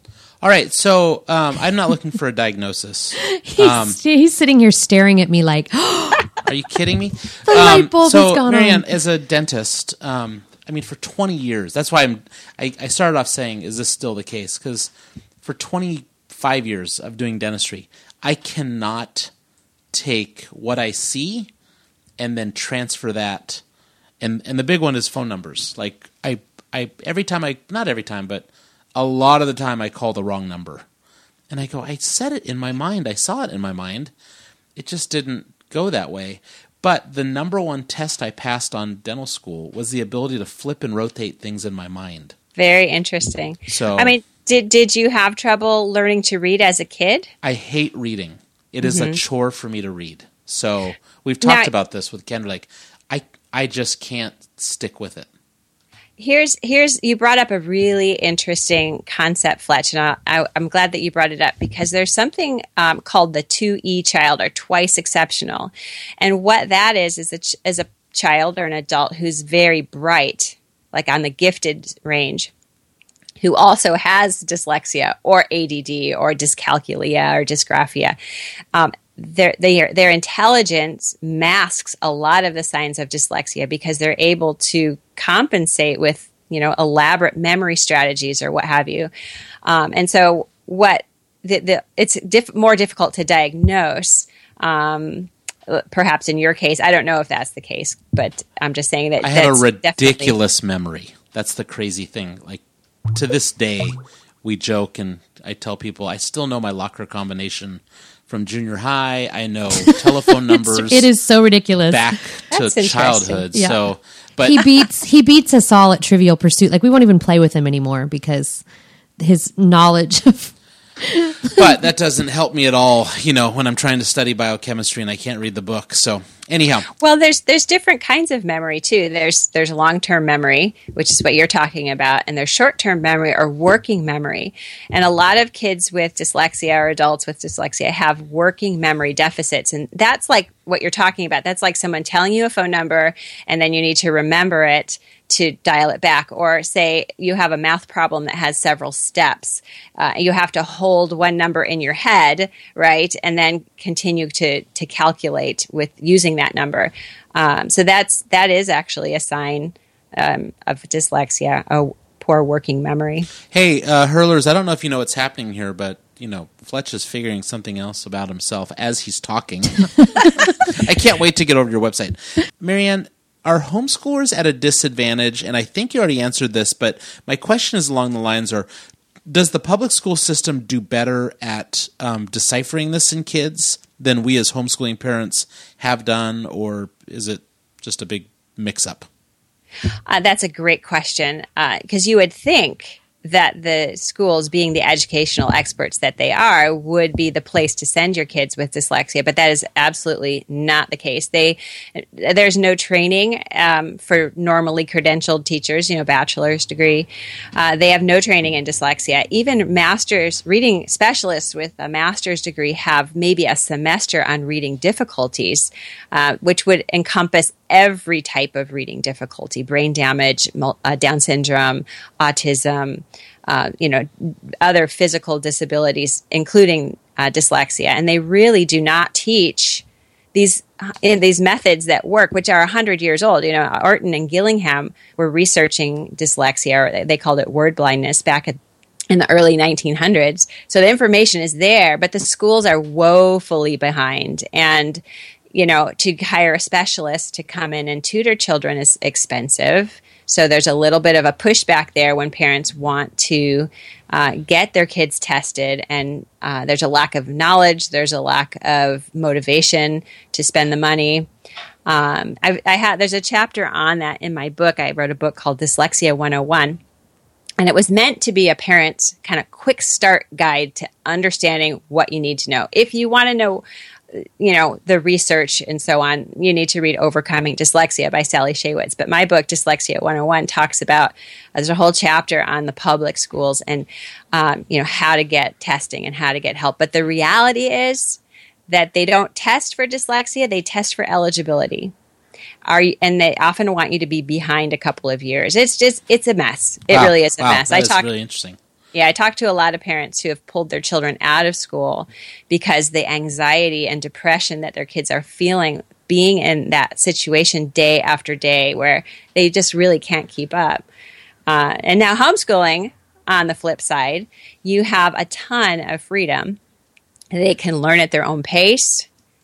All right, so um, I'm not looking for a diagnosis. he's, um, he's, sitting here staring at me like, "Are you kidding me?" the um, light bulb so, has gone Marianne, on. as a dentist, um, I mean, for 20 years, that's why I'm. I, I started off saying, "Is this still the case?" Because for 25 years of doing dentistry, I cannot take what I see and then transfer that. And and the big one is phone numbers. Like I I every time I not every time, but a lot of the time I call the wrong number. And I go, I said it in my mind. I saw it in my mind. It just didn't go that way. But the number one test I passed on dental school was the ability to flip and rotate things in my mind. Very interesting. So I mean, did did you have trouble learning to read as a kid? I hate reading. It mm-hmm. is a mm-hmm. chore for me to read. So we've talked now, about this with Kendra. Like, I I just can't stick with it. Here's here's you brought up a really interesting concept, Fletch, and I, am glad that you brought it up because there's something um, called the two E child or twice exceptional, and what that is is a, is a child or an adult who's very bright, like on the gifted range, who also has dyslexia or ADD or dyscalculia or dysgraphia. Um, their, their, their intelligence masks a lot of the signs of dyslexia because they're able to compensate with you know elaborate memory strategies or what have you. Um, and so what the, the it's diff- more difficult to diagnose um, perhaps in your case. I don't know if that's the case but i'm just saying that i have a ridiculous memory. That's the crazy thing. Like to this day we joke and i tell people i still know my locker combination from junior high. I know telephone numbers. it is so ridiculous. Back to childhood. Yeah. So, but he beats he beats us all at Trivial Pursuit. Like we won't even play with him anymore because his knowledge of but that doesn't help me at all, you know, when I'm trying to study biochemistry and I can't read the book. So anyhow. Well there's there's different kinds of memory too. There's there's long-term memory which is what you're talking about and there's short-term memory or working memory. And a lot of kids with dyslexia or adults with dyslexia have working memory deficits and that's like what you're talking about. That's like someone telling you a phone number and then you need to remember it to dial it back. Or say you have a math problem that has several steps. Uh, you have to hold one number in your head, right? And then continue to, to calculate with using that number. Um, so that's that is actually a sign um, of dyslexia, a poor working memory. Hey, uh, hurlers, I don't know if you know what's happening here, but you know, Fletch is figuring something else about himself as he's talking. I can't wait to get over to your website, Marianne. Are homeschoolers at a disadvantage? And I think you already answered this, but my question is along the lines: Are does the public school system do better at um, deciphering this in kids than we as homeschooling parents have done, or is it just a big mix up? Uh, that's a great question because uh, you would think that the schools, being the educational experts that they are, would be the place to send your kids with dyslexia. But that is absolutely not the case. They there's no training um, for normally credentialed teachers. You know, bachelor's degree. Uh, they have no training in dyslexia. Even masters reading specialists with a master's degree have maybe a semester on reading difficulties, uh, which would encompass every type of reading difficulty brain damage, uh, Down syndrome, autism, uh, you know, other physical disabilities, including uh, dyslexia. And they really do not teach these in these methods that work, which are 100 years old. You know, Orton and Gillingham were researching dyslexia, or they called it word blindness back at, in the early 1900s. So the information is there, but the schools are woefully behind. And you know, to hire a specialist to come in and tutor children is expensive. So there's a little bit of a pushback there when parents want to uh, get their kids tested, and uh, there's a lack of knowledge, there's a lack of motivation to spend the money. Um, I, I had there's a chapter on that in my book. I wrote a book called Dyslexia 101. And it was meant to be a parent's kind of quick start guide to understanding what you need to know. If you want to know you know, the research and so on, you need to read Overcoming Dyslexia by Sally Shaywitz. But my book, Dyslexia 101, talks about, uh, there's a whole chapter on the public schools and, um, you know, how to get testing and how to get help. But the reality is that they don't test for dyslexia, they test for eligibility. Are you, and they often want you to be behind a couple of years. It's just, it's a mess. It wow. really is a wow. mess. That I talk, really interesting. Yeah, I talk to a lot of parents who have pulled their children out of school because the anxiety and depression that their kids are feeling being in that situation day after day where they just really can't keep up. Uh, and now, homeschooling, on the flip side, you have a ton of freedom. They can learn at their own pace.